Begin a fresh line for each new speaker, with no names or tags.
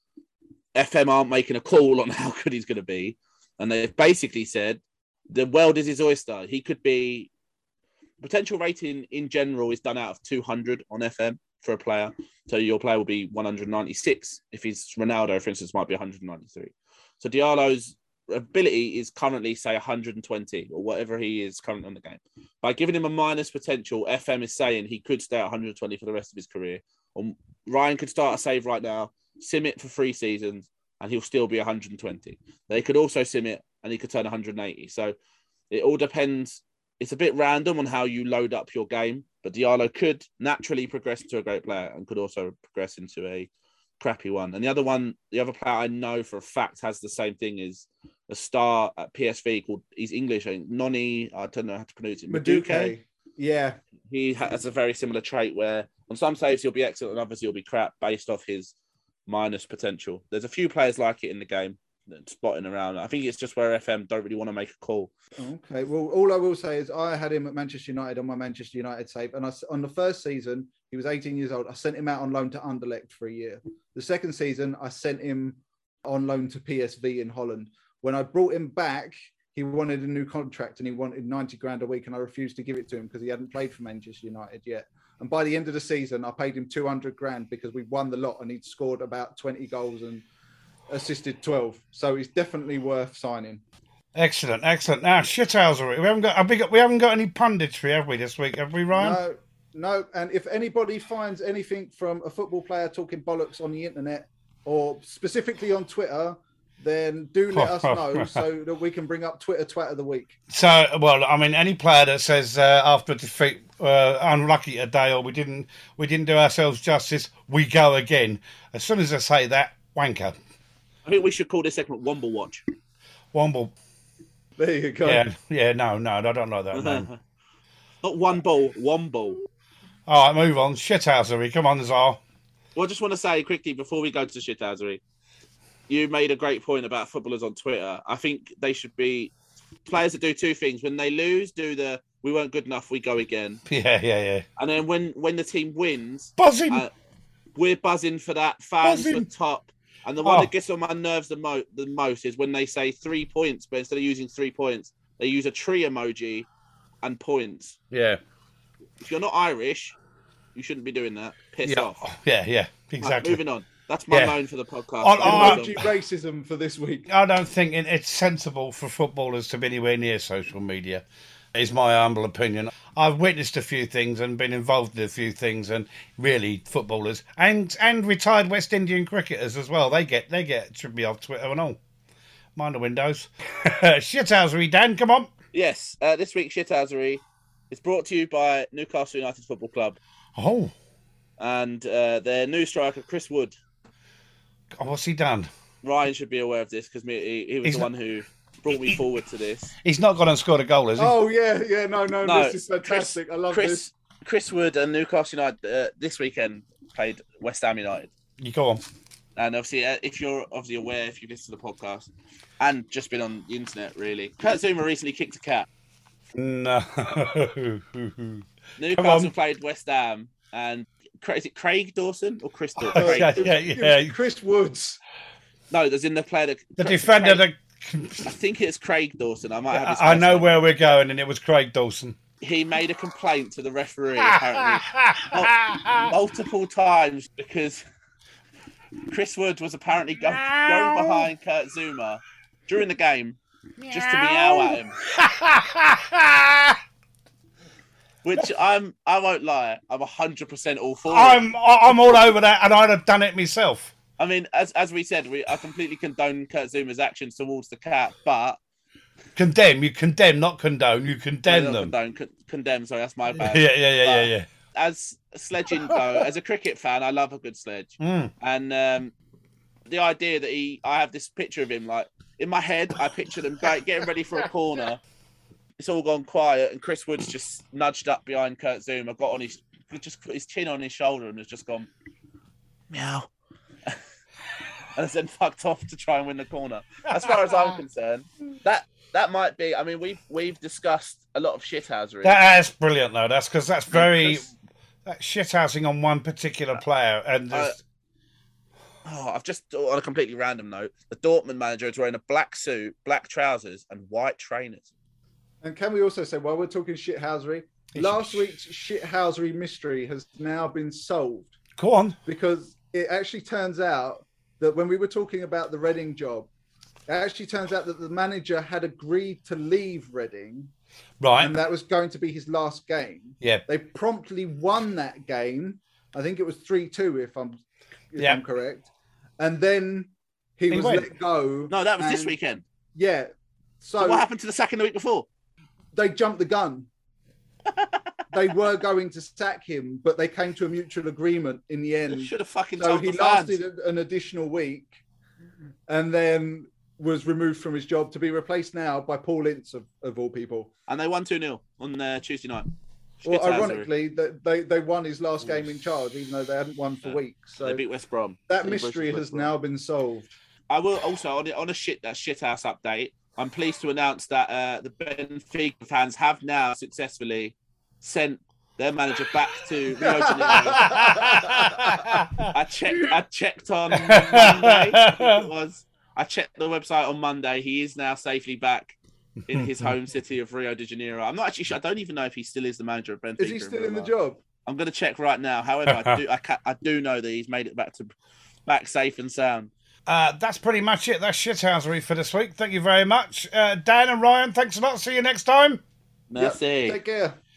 FM aren't making a call on how good he's going to be. and they've basically said the world is his oyster. He could be potential rating in general is done out of 200 on FM for a player. So your player will be 196. If he's Ronaldo, for instance, might be 193. So Diallo's ability is currently say 120 or whatever he is currently on the game. By giving him a minus potential, FM is saying he could stay at 120 for the rest of his career. Or Ryan could start a save right now, sim it for three seasons, and he'll still be 120. They could also sim it and he could turn 180. So it all depends. It's a bit random on how you load up your game, but Diallo could naturally progress into a great player and could also progress into a crappy one. And the other one, the other player I know for a fact has the same thing is a star at PSV called he's English, I think, Nonny. I don't know how to pronounce it. Maduke.
Yeah.
He has a very similar trait where on some saves he'll be excellent, on others he'll be crap based off his minus potential. There's a few players like it in the game that spotting around. I think it's just where FM don't really want to make a call.
Okay. Well, all I will say is I had him at Manchester United on my Manchester United save, and I s- on the first season he was 18 years old. I sent him out on loan to Anderlecht for a year. The second season I sent him on loan to PSV in Holland. When I brought him back, he wanted a new contract and he wanted 90 grand a week, and I refused to give it to him because he hadn't played for Manchester United yet. And by the end of the season, I paid him 200 grand because we won the lot and he'd scored about 20 goals and assisted 12. So he's definitely worth signing.
Excellent, excellent. Now, shithousery. We haven't got, have we got, we haven't got any punditry, have we, this week? Have we, Ryan?
No, no. And if anybody finds anything from a football player talking bollocks on the internet or specifically on Twitter, then do let us know so that we can bring up Twitter twat of the week.
So, well, I mean, any player that says uh, after a defeat, uh, unlucky today, or we didn't, we didn't do ourselves justice, we go again. As soon as I say that, wanker,
I think we should call this segment Womble Watch.
womble.
There you go.
Yeah, yeah, no, no, I don't like that name.
Not one ball, Womble.
All right, move on. Shithousery. Come on, Zal.
Well, I just want to say quickly before we go to shithousery, you made a great point about footballers on Twitter. I think they should be players that do two things. When they lose, do the we weren't good enough, we go again.
Yeah, yeah, yeah.
And then when when the team wins,
Buzzing.
Uh, we're buzzing for that. Fans
Buzzing.
were top. And the one
Oh.
that gets on my nerves the, mo- the most is when they say three points, but instead of using three points, they use a tree emoji and points.
yeah.
If you're not Irish, you shouldn't be doing that. Piss
Yeah.
off.
yeah, yeah,
Right,
exactly.
moving on. That's my
Yeah.
moan for the podcast.
I'll- I'll-
Moving
Emoji
on.
racism for this week.
I don't think it- it's sensible for footballers to be anywhere near social media, is my humble opinion. I've witnessed a few things and been involved in a few things, and really, footballers and and retired West Indian cricketers as well. They get they get should be off Twitter and all. Mind the windows. Shithousery, Dan. Come on.
Yes, uh, this week's shithousery is brought to you by Newcastle United Football Club
Oh,
and uh, their new striker, Chris Wood.
God, what's he done?
Ryan should be aware of this because he, he was
He's
the
not-
one who brought me forward to this.
He's not gone and scored a goal, is he?
Oh yeah, yeah, no, no,
No,
this is fantastic. I love this.
Chris, Chris Wood and Newcastle United uh, this weekend played West Ham United.
You go on.
And obviously, uh, if you're obviously aware, if you listen to the podcast and just been on the internet, really, Kurt Zuma recently kicked a cat.
No.
Newcastle
on.
played West Ham, and Cra- is it Craig Dawson or Chris Dawson? Craig
yeah,
Dawson.
yeah, yeah.
Chris Woods.
No, there's in the player that
The
Cra-
defender
Craig-
that
I think it's Craig Dawson. I might have. His
I know
where
where we're going, and it was Craig Dawson.
he made a complaint to the referee apparently Mul- multiple times because Chris Wood was apparently go- going behind Kurt Zuma during the game just to meow at him. Which I'm, I won't lie, I'm hundred percent all for. it.
I'm I'm all over that, and I'd have done it myself.
I mean, as as we said, we I completely condone Kurt Zuma's actions towards the cat, but
Condemn, you condemn, not condone. You condemn
No,
them.
condone, con- condemn. Sorry, that's my
Yeah,
bad.
yeah, yeah, yeah,
As sledging go, as a cricket fan, I love a good sledge.
yeah. Mm.
and um, the idea that he, I have this picture of him like in my head. I picture them like getting ready for a corner. It's all gone quiet, and Chris Woods just nudged up behind Kurt Zuma, got on his, just put his chin on his shoulder, and has just gone meow, and then fucked off to try and win the corner. As far as I'm concerned, that that might be. I mean, we've we've discussed a lot of shithousery.
That- that's brilliant, though. That's because that's very
Because-
that shithousing on one particular player, and
Uh,
there's-
Oh, I've just on a completely random note. The Dortmund manager is wearing a black suit, black trousers, and white trainers.
And can we also say, while we're talking shithousery, last week's shithousery mystery has now been solved
Go on.
because it actually turns out that when we were talking about the Reading job, it actually turns out that the manager had agreed to leave Reading
Right.
and that was going to be his last game.
Yeah.
They promptly won that game. I think it was 3 2, if I'm if
Yeah.
I'm correct. And then he,
He
was
went.
let go.
No, that was this
and-
weekend.
Yeah. So
So what happened to the second the week before?
they jumped the gun. they were going to sack him, but they came to a mutual agreement in the end.
Should have fucking
So
told
he
the fans.
lasted an- an additional week and then was removed from his job to be replaced now by Paul Ince, of, of all people.
And they won 2 0 on uh, Tuesday night.
Well,
Shithousery.
ironically, that they, they won his last game in charge, even though they hadn't won for
Yeah.
weeks.
they
So
beat West Brom.
that
They beat
mystery
West
has
Brom.
now been solved.
I will also on a, on a shit that shit house update. I'm pleased to announce that uh, the Benfica fans have now successfully sent their manager back to Rio de Janeiro. I checked. I checked on Monday. I think it was. I checked the website on Monday. He is now safely back in his home city of Rio de Janeiro. I'm not actually sure. I don't even know if he still is the manager of Benfica.
Is he still
real
in the
life.
job?
I'm going to check right now. However, I do. I, ca- I do know that he's made it back to back safe and sound.
Uh, that's pretty much it. That's shithousery for this week. Thank you very much, uh, Dan and Ryan. Thanks a lot. See you next time.
Merci.
Take care.